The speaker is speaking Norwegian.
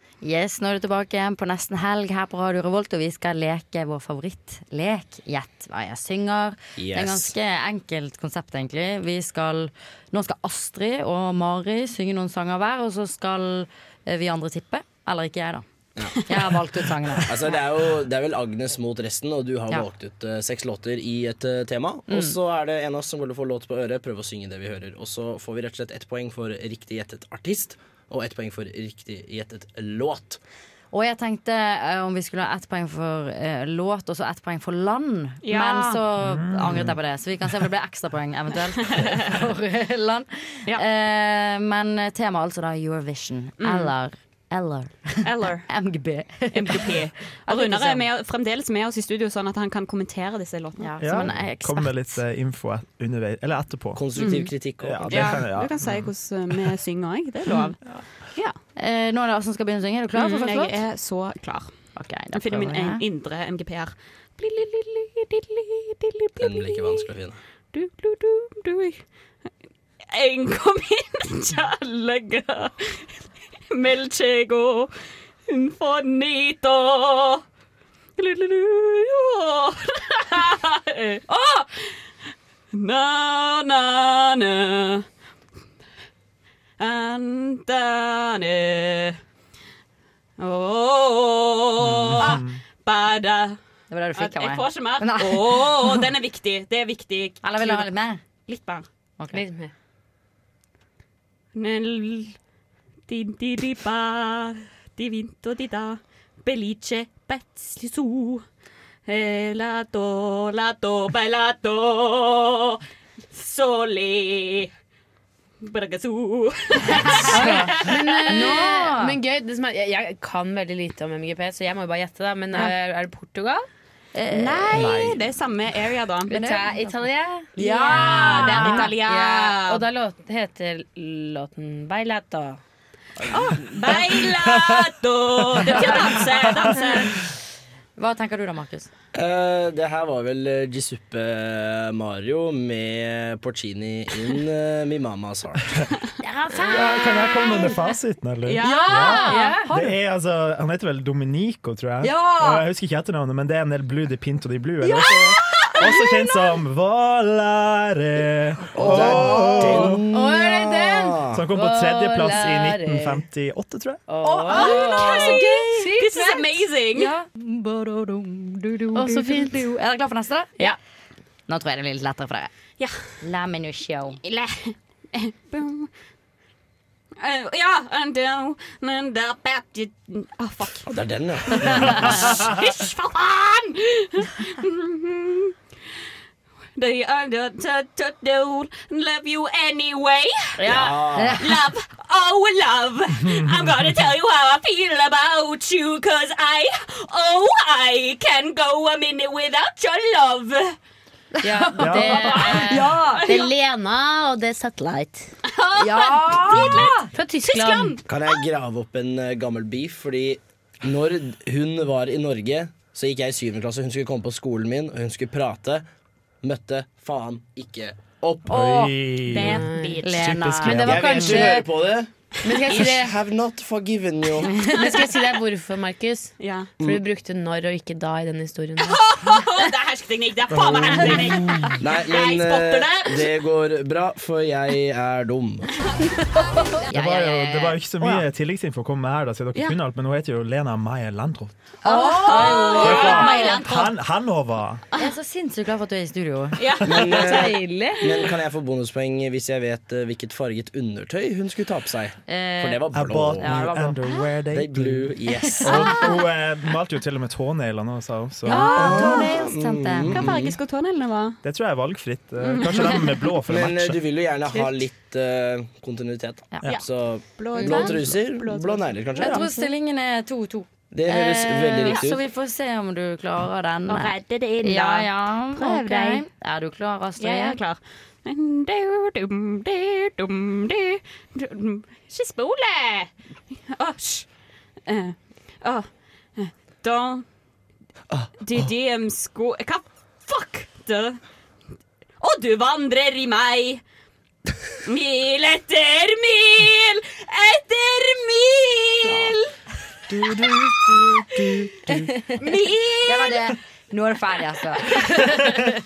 Yes, nå er du tilbake igjen på nesten helg her på Radio Revolt, og vi skal leke vår favorittlek. Gjett hva jeg synger. Det er Yes. ganske enkelt konsept, egentlig. Vi skal, nå skal Astrid og Mari synge noen sanger hver, og så skal eh, vi andre tippe. Eller ikke jeg, da. Jeg har valgt ut sangene. Altså, det, er jo, det er vel Agnes mot resten, og du har Ja. valgt ut eh, seks låter i et eh, tema. Mm. Og så er det en av oss som går til å få låt på øret, prøve å synge det vi hører. Og så får vi rett og slett ett poeng for riktig gjettet artist, og ett poeng for riktig gjettet låt. Og jeg tenkte eh, om vi skulle ha ett poeng for eh, låt og så ett poeng for land. Ja. Men så Mm. angret jeg på det, så vi kan se om det blir ekstrapoeng eventuelt for eh, land. Eh, men temaet altså da Eurovision. Mm. Eller eller Eller MGB. MGP. Og Runar er med, fremdeles med oss i studio, sånn at han kan kommentere disse låtene. Ja, Som en ekspert. Kom med litt eh, info et- underveis, eller etterpå. Konstruktiv kritikk Ja, det Ja, kan jeg, ja. Du kan si hvordan vi synger òg. Det er lov. Ja. Eh, nå er det Asen som skal begynne å synge. Er du klar for Mm, første jeg låt? er så klar. da jeg finner min prøver jeg. en- indre MGP her. Den blir ikke vanskelig å finne. En kom inn, kjærlega, melkjego, fornito. Åh! Na, na, na. Mm. Antane. Åh, bada. Det var det du fikk av Ah, Jeg meg. får ikke mer. Nei. Å, den er viktig. Det er viktig. Eller vil du ha litt mer? Litt mer. Ok. Nel- din di di ba, di vinto di da, belice pezzi su, e la do, la do, bella do, sole, braga su. Men, eh, Nå! men gøy. Det som er, jeg, jeg kan veldig lite om MGP, så jeg må jo bare gjette. da Men eh, Ja. er, er det Portugal? Eh, Nei, det er samme area da. Men det er Italia? Ja, det er Italia. Ja, Og da låt, heter låten Bailato. Bailato! Det betyr danse, danse. Hva tenker du da, Markus? Eh, det her var vel eh, Gisuppe Mario med Porcini in eh, Mi Mamas Heart. Kan jeg komme med fasiten, eller? Ja! Ja! Det er altså, han heter vel Dominico, tror jeg. Ja! Og jeg husker ikke etternavnet, men det er en del blue de Pinto de Blue. Eller? Også, også kjent som Valare. Å, er det den? Så han kom på tredjeplass i Volare. 1958, tror jeg. ah! er så gøy! This is amazing. Ja. Å, så fint. Er dere klar for neste? Ja. Nå tror jeg det blir litt lettere for dere. Ja. La meg nå sjå. Eh, Ja, and then- and the er bad Å, fuck. Det er den, ja. Hysj, for faen! They are the t- t- don't love you anyway. Ja. Love, oh love. I'm gonna tell you how I feel about you, cause I, oh, I can go a minute without your love. Ja, det er, Ja. det er Lena, og det er Satellite. Fra Tyskland. Kan jeg grave opp en eh, gammel beef? Fordi når hun var i Norge, så gikk jeg i syvende klasse. Hun skulle komme på skolen min, og hun skulle prate. Møtte faen ikke opp. Åh, bad bitch. Lena. Typisk Men det var jeg vil kanskje- ikke høre på det. Men skal jeg si det- have not forgiven you. Men skal jeg si deg hvorfor, Markus? For du brukte når og ikke da i den historien. det er hersketeknikk. Det er faen meg hersketeknikk. Nei, Jeg men spotter eh, det går bra, for jeg er dum. Det var jo, det var jo ikke så mye tilleggsinfo å komme med her, da, siden dere Ja. kunne alt, men hun heter jo Lena Meyer Landroth. Han, han over. Jeg er så sinnssykt glad for at du er i studio. Men, eh, Deilig. men kan jeg få bonuspoeng hvis jeg vet eh, hvilket farget undertøy hun skulle ta på seg? Eh, For det var I blå. bought new underwear they, They blew. blew, yes. Og hun eh, malte jo til og med tåneglene også, sa hun, så Ah. Mm. Mm. Hva farge skal tåneglene være? Det tror jeg er valgfritt. Eh, Kanskje den med blå for å Men eh, du matche. vil jo gjerne ha Kult. litt eh, kontinuitet. Ja. Så blå, Blå klær. truser, blå, negler kanskje. Ja. Jeg tror stillingen er 2-2. Det høres veldig riktig Eh, Så ut. vi får se om du klarer den. Nå redder det inn, da. Ja, ja. Prøv ok. deg. Er du klar, Astrid? Jeg er klar. Ikke spole! Å, hysj. Eh, Å. eh, Da Ah, De DM sko... Hva? Fuck! Da. Og du vandrer i meg. Mil etter mil etter mil. Du, du, du, du, du. Mil! Det var det. Nå er det ferdig, altså.